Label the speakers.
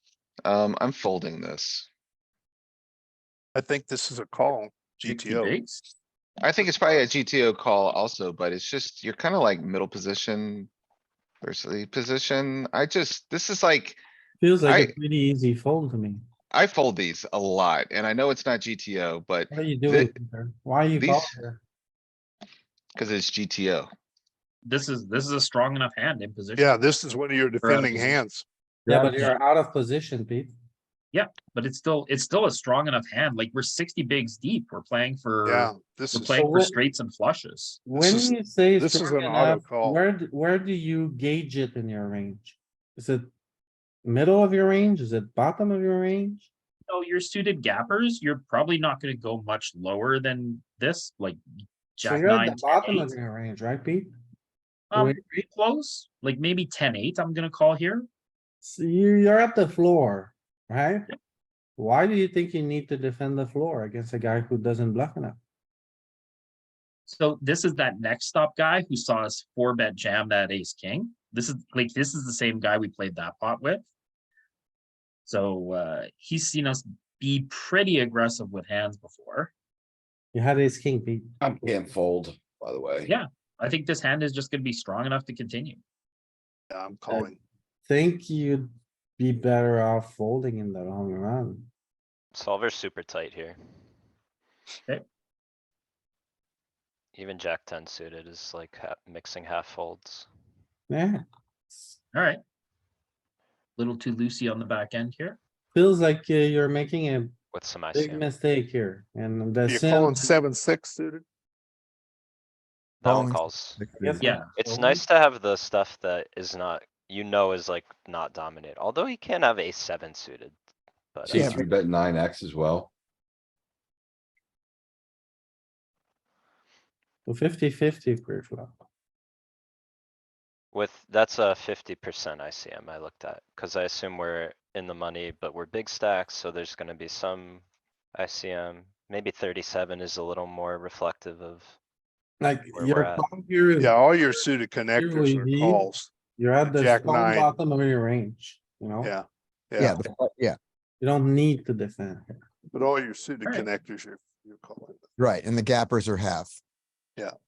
Speaker 1: Um, I'm folding this.
Speaker 2: I think this is a call,
Speaker 3: 60
Speaker 2: GTO.
Speaker 3: bigs.
Speaker 1: I think it's probably a GTO call also, but it's just, you're kinda like middle position. Versus lead position. I just, this is like,
Speaker 4: Feels like
Speaker 1: I-
Speaker 4: a pretty easy fold to me.
Speaker 1: I fold these a lot and I know it's not GTO, but,
Speaker 4: What are you doing? here? Why are you
Speaker 1: these-
Speaker 4: calling here?
Speaker 1: cause it's GTO.
Speaker 3: This is, this is a strong enough hand in
Speaker 5: eh?
Speaker 3: position.
Speaker 2: Yeah, this is one of your defending
Speaker 3: position.
Speaker 2: hands.
Speaker 4: Yeah, but you're out of position, Pete.
Speaker 3: But it's still, it's still a strong enough hand. Like we're sixty bigs deep. We're playing for,
Speaker 2: Yeah, this
Speaker 3: we're
Speaker 2: is,
Speaker 3: playing for
Speaker 4: Well,
Speaker 3: straights and flushes.
Speaker 4: When
Speaker 2: is-
Speaker 4: you say
Speaker 2: this is
Speaker 4: strong
Speaker 2: an auto
Speaker 4: enough,
Speaker 2: call.
Speaker 4: where, d- where do you gauge it in your range? Is it middle of your range? Is it bottom of your range?
Speaker 3: So your suited gappers, you're probably not gonna go much lower than this, like
Speaker 4: So
Speaker 3: jack
Speaker 4: you're at
Speaker 3: nine,
Speaker 4: the bottom
Speaker 3: 10,
Speaker 4: of
Speaker 3: eight.
Speaker 4: your range, right, Pete?
Speaker 3: Um,
Speaker 4: Wait,
Speaker 3: pretty close, like maybe 10-8 eight, I'm gonna call here.
Speaker 4: So you, you're at the floor, right? Why do you think you need to defend the floor against a guy who doesn't bluff enough?
Speaker 3: So this is that next stop guy who saw us four bet jam that ace king. This is like this is the same guy we played that pot with. So uh he's seen us be pretty aggressive with hands before.
Speaker 4: You had ace king, Pete.
Speaker 6: I'm can't fold, by the way.
Speaker 3: Yeah. I think this hand is just gonna be strong enough to continue.
Speaker 2: yeah, I'm calling.
Speaker 4: Think you'd be better off folding in the long run.
Speaker 5: Solver's super tight here.
Speaker 3: Okay.
Speaker 5: Even jack ten suited is like ha- mixing half folds.
Speaker 4: Yeah,
Speaker 3: All right. Little too loosey on the back end here.
Speaker 4: feels like uh, you're making a
Speaker 5: With some
Speaker 4: big
Speaker 5: ICM.
Speaker 4: mistake here and the
Speaker 2: You're calling
Speaker 4: sim.
Speaker 2: seven, six suited?
Speaker 5: That one calls.
Speaker 4: Yes,
Speaker 3: Yeah.
Speaker 5: It's
Speaker 4: folding.
Speaker 5: nice to have the stuff that is not, you know, is like not dominant, although he can have a seven suited. But
Speaker 6: See
Speaker 5: uh,
Speaker 6: three bet nine X as well.
Speaker 4: Fifty fifty pre-flop.
Speaker 5: with, that's a fifty percent ICM I looked at, cuz I assume we're in the money, but we're big stacks, so there's gonna be some ICM. Maybe thirty-seven is a little more reflective of,
Speaker 4: Like
Speaker 5: Where we're
Speaker 4: your
Speaker 5: at.
Speaker 4: call here is,
Speaker 2: Yeah, all your suited connectors
Speaker 4: we need-
Speaker 2: are calls.
Speaker 4: you're at the
Speaker 2: Jack
Speaker 4: strong
Speaker 2: nine.
Speaker 4: bottom of your range, you know?
Speaker 2: Yeah,
Speaker 7: Oh. Yeah,
Speaker 2: yeah,
Speaker 7: the fl- yeah,
Speaker 4: You don't need to defend. here.
Speaker 2: but all your suited
Speaker 3: Alright.
Speaker 2: connectors are, you're calling.
Speaker 7: right, and the gappers are half.
Speaker 2: Yeah.